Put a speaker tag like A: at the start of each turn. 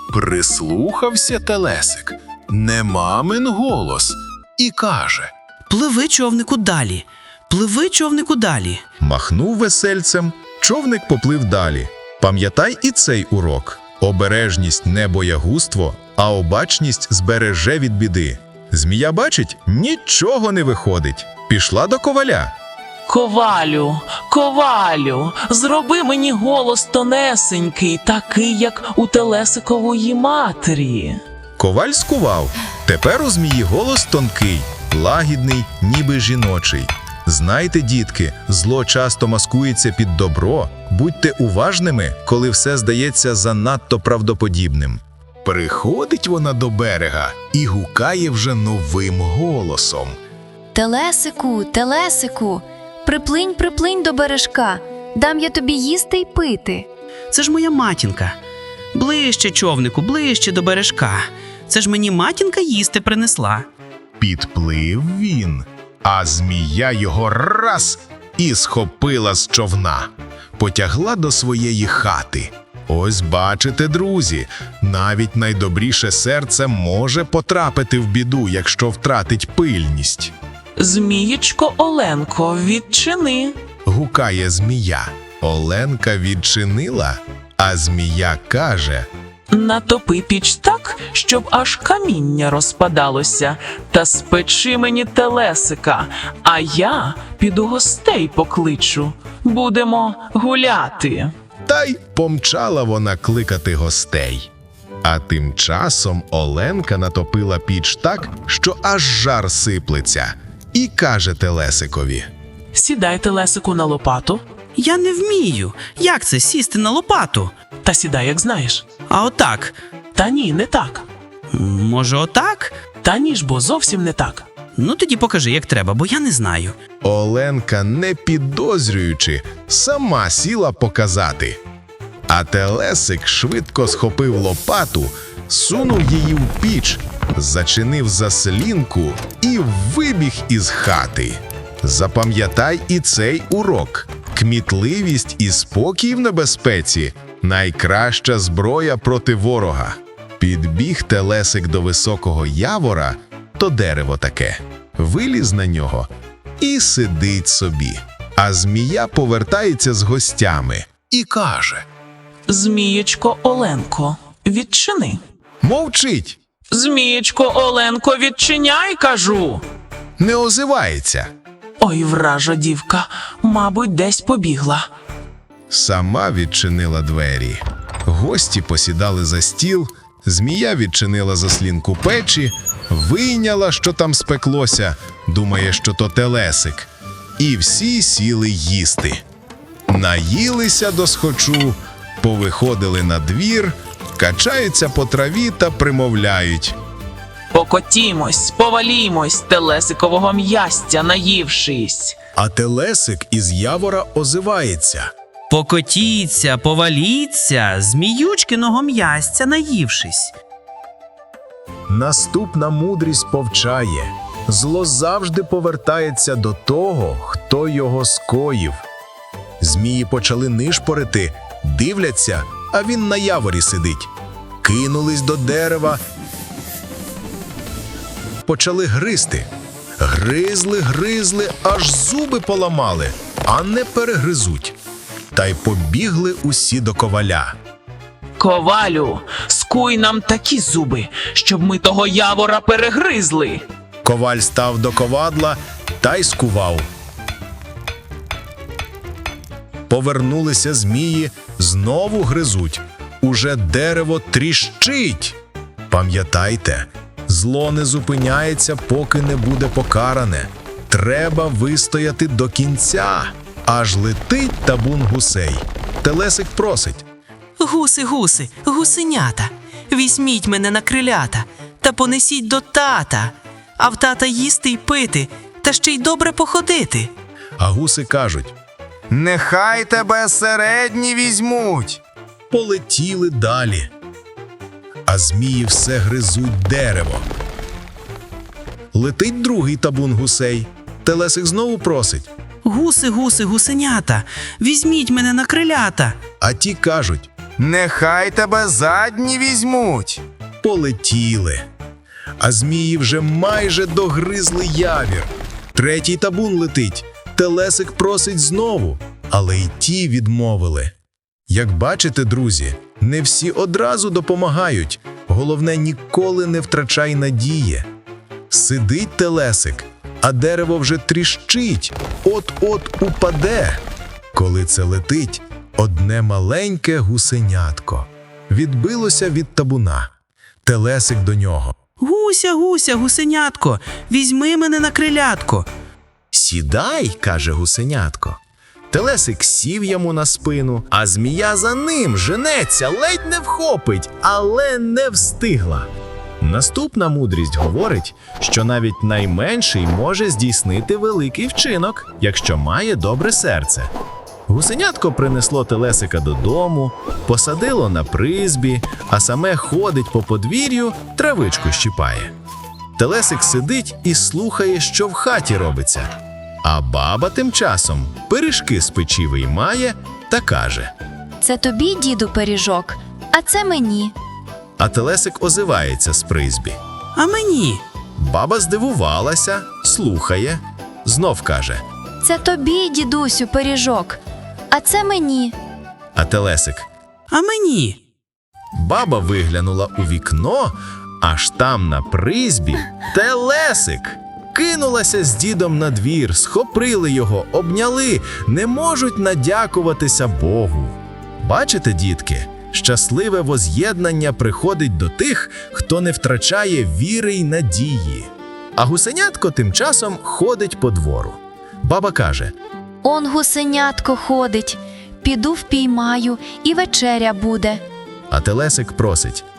A: Прислухався Телесик. Не мамин голос. І каже:
B: Пливи, човнику, далі. Пливи, човнику, далі.
A: Махнув весельцем, човник поплив далі. Пам'ятай і цей урок: обережність не боягузтво, а обачність збереже від біди. Змія бачить, нічого не виходить. Пішла до коваля.
C: Ковалю, ковалю, зроби мені голос тонесенький, такий, як у телесикової матері.
A: Коваль скував. Тепер у змії голос тонкий, лагідний, ніби жіночий. Знайте, дітки, зло часто маскується під добро. Будьте уважними, коли все здається занадто правдоподібним. Приходить вона до берега і гукає вже новим голосом.
D: Телесику, телесику, приплинь, приплинь до бережка, дам я тобі їсти й пити.
B: Це ж моя матінка. Ближче, човнику, ближче до бережка. Це ж мені матінка їсти принесла.
A: Підплив він, а змія його раз і схопила з човна, потягла до своєї хати. Ось бачите, друзі, навіть найдобріше серце може потрапити в біду, якщо втратить пильність.
C: Змієчко Оленко, відчини.
A: Гукає змія. Оленка відчинила, а змія каже:
C: Натопи піч так, щоб аж каміння розпадалося, та спечи мені телесика, а я піду гостей покличу. Будемо гуляти.
A: Та й помчала вона кликати гостей. А тим часом Оленка натопила піч так, що аж жар сиплеться, і каже Телесикові:
C: Сідай телесику на лопату,
B: Я не вмію. Як це сісти на лопату?
C: та сідай, як знаєш.
B: А отак.
C: Та ні, не так.
B: Може, отак?
C: Та ні ж, бо зовсім не так.
B: Ну тоді покажи, як треба, бо я не знаю.
A: Оленка, не підозрюючи, сама сіла показати. А Телесик швидко схопив лопату, сунув її в піч, зачинив заслінку і вибіг із хати. Запам'ятай і цей урок: кмітливість і спокій в небезпеці найкраща зброя проти ворога. Підбіг Телесик до високого явора, то дерево таке. Виліз на нього і сидить собі. А змія повертається з гостями і каже:
C: Змієчко Оленко, відчини.
A: Мовчить,
C: Змієчко Оленко, відчиняй, кажу.
A: не озивається.
C: Ой, вража дівка, мабуть, десь побігла.
A: Сама відчинила двері. Гості посідали за стіл, змія відчинила заслінку печі, вийняла, що там спеклося, думає, що то телесик. І всі сіли їсти. Наїлися до схочу, повиходили на двір, качаються по траві та примовляють.
C: Покотімось, повалімось, телесикового м'ястя наївшись.
A: А телесик із явора озивається.
B: Покотіться, поваліться, зміючкиного м'ясця наївшись.
A: Наступна мудрість повчає: зло завжди повертається до того, хто його скоїв. Змії почали нишпорити, дивляться, а він на яворі сидить. Кинулись до дерева, почали гризти. Гризли, гризли, аж зуби поламали, а не перегризуть. Та й побігли усі до коваля.
C: Ковалю, скуй нам такі зуби, щоб ми того явора перегризли.
A: Коваль став до ковадла та й скував. Повернулися змії, знову гризуть. Уже дерево тріщить. Пам'ятайте, зло не зупиняється, поки не буде покаране. Треба вистояти до кінця. Аж летить табун гусей. Телесик просить.
E: Гуси, гуси, гусенята, візьміть мене на крилята та понесіть до тата, а в тата їсти й пити, та ще й добре походити.
A: А гуси кажуть: Нехай тебе середні візьмуть. Полетіли далі. А змії все гризуть дерево. Летить другий табун гусей. Телесик знову просить.
B: Гуси, гуси, гусенята, візьміть мене на крилята.
A: А ті кажуть:
F: Нехай тебе задні візьмуть.
A: полетіли. А змії вже майже догризли явір. Третій табун летить. Телесик просить знову, але й ті відмовили. Як бачите, друзі, не всі одразу допомагають. Головне, ніколи не втрачай надії. Сидить телесик, а дерево вже тріщить, от-от упаде. Коли це летить, одне маленьке гусенятко відбилося від табуна. Телесик до нього.
B: Гуся, гуся, гусенятко, візьми мене на крилятко.
A: Сідай, каже гусенятко. Телесик сів йому на спину, а змія за ним женеться, ледь не вхопить, але не встигла. Наступна мудрість говорить, що навіть найменший може здійснити великий вчинок, якщо має добре серце. Гусенятко принесло телесика додому, посадило на призбі, а саме ходить по подвір'ю, травичку щіпає. Телесик сидить і слухає, що в хаті робиться. А баба тим часом пиріжки з печі виймає та каже.
D: Це тобі, діду, пиріжок, а це мені.
A: А телесик озивається з призбі.
B: А мені.
A: Баба здивувалася, слухає, знов каже.
D: Це тобі, дідусю, пиріжок, а це мені.
A: А телесик.
B: А мені.
A: Баба виглянула у вікно, аж там на призбі телесик. Кинулася з дідом на двір, схоприли його, обняли, не можуть надякуватися Богу. Бачите, дітки, щасливе воз'єднання приходить до тих, хто не втрачає віри й надії. А гусенятко тим часом ходить по двору. Баба каже:
D: Он гусенятко ходить. Піду впіймаю, і вечеря буде.
A: а телесик просить.